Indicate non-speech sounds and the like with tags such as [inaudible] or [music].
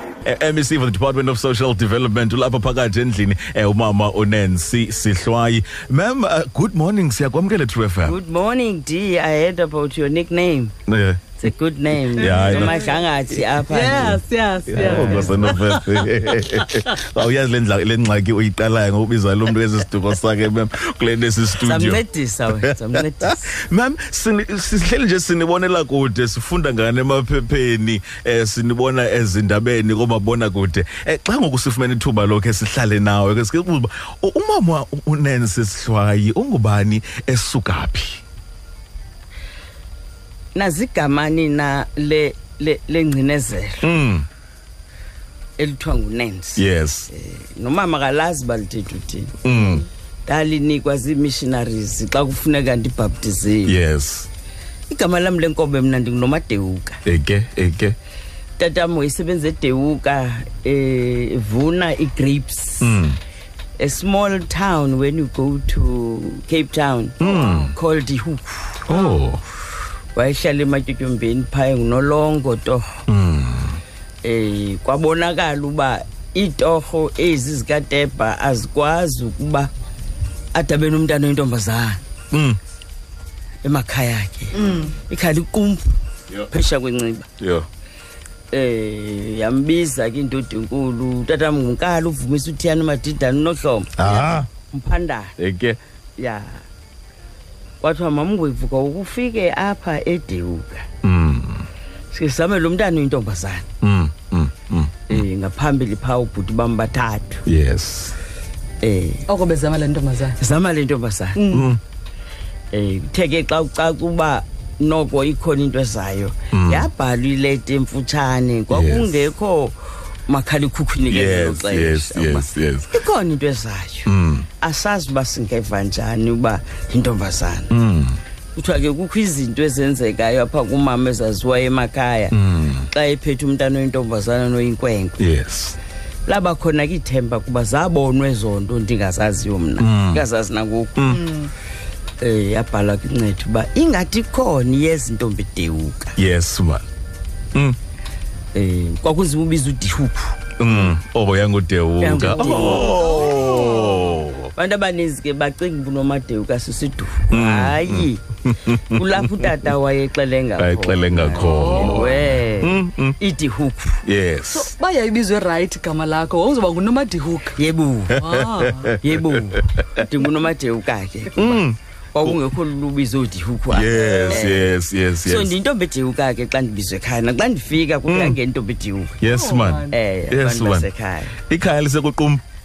Eh, MEC for the Department of Social Development ulapha phakathi endlini eh, umama uNancy Sihlwayi ma'am uh, good morning siyakwamkela True FM Good morning, D. I heard about your nickname. Eh, It's a good name. Yeah, I know. Umadlangathi apha. Yes, yes, Oh, yes. Nkosi November. Awuyazi le ndla- le ngxaki uyiqalayo ngokubiza lo muntu esiduko sakhe ma'am kule nesi studio Samncedisa wena, [laughs] samncedisa. Ma'am sini- sihleli nje sinibonela kude sifunda ngane emaphepheni eh sinibona ezindabeni komabona kude eh xa ngokusifumene ithuba lokho sihlale nawe ke sikuba umama uNancy Sihlwayi ungubani esuka phi Nazigamani na le le lengcinezelo Mm elithiwa nguNancy. yes Nomama kalazi balithethe uthini. mm Dalinikwa zii-missionaries xa kufuneka ndibhaptiziwe. yes Igama lam lenkobe mna ndinguNomadewuka. eke eke Tatamo isebenza eDewuka eh vuna igrapes. mm a small town when you go to Cape Town called Hook. oh Wayehlala ematyotyombeni phaya ngunolongo torho. Eh kwabonakala uba iitorho ezi zikatebha azikwazi ukuba adabe nomntana oyintombazana mm emakhaya akhe. Ikhaya liqumpu phesha kwenciba. yeah Eh yambiza ke indoda enkulu tatam ngunkala uvumisa uthiyana umadidana unohlomo ah mphandana. eke ya kwathiwa mamngwevuka ukufike apha edewuka mm sizame lo mntana uyintombazana mm mm mm. um ngaphambili phaa ubhuti bam bathathu yes um Oko bezama le Mm. ntombazana. zama le ntombazana um kuthe ke xa ucaca uba noko ikhona into ezayo Mm. yabhalwa ileta emfutshane kwakungekho makhalikhukhwini ke ngelo yes yes xesha uba yes yes ikhona into ezayo mm asazi uba singeva njani uba yintombazana mm kuthiwa ke kukho izinto ezenzekayo apha kumama ezaziwayo emakhaya Mm. xa ephethe umntana oyintombazana noyinkwenkwe yes laba khona ke ithemba kuba zabonwa ezo nto ndingazaziyo mna Mm. ndingazazi nangoku um yabhalwa ke incetha uba ingathi khona yezintombi dewuka yes man mm um kwakunzima ubiza udihuphu mm oh yangudewuka Yangu Dewuka. oh abantu abaninzi ke bacinga uba unomadewuka sisiduku Mm. hayi kulapho utata wayexelenga Ayexelenga khona. Oh. Mm, mm. we idihuphu yes Bayayibizwe right igama lakho. Wawuzoba nguNomadihook. yebuka Ah. yebo ndingunomadewuka ke kuba kwakungekho lubizo odihuku Mm. yes yes yes Mm. eh. so yes ndiyintombi edewuka ke xa ndibizwe ekhaya naxa ndifika kuyange intombi ediwuka yes man eh yes abantu man basekhaya ikhaya lisekuqum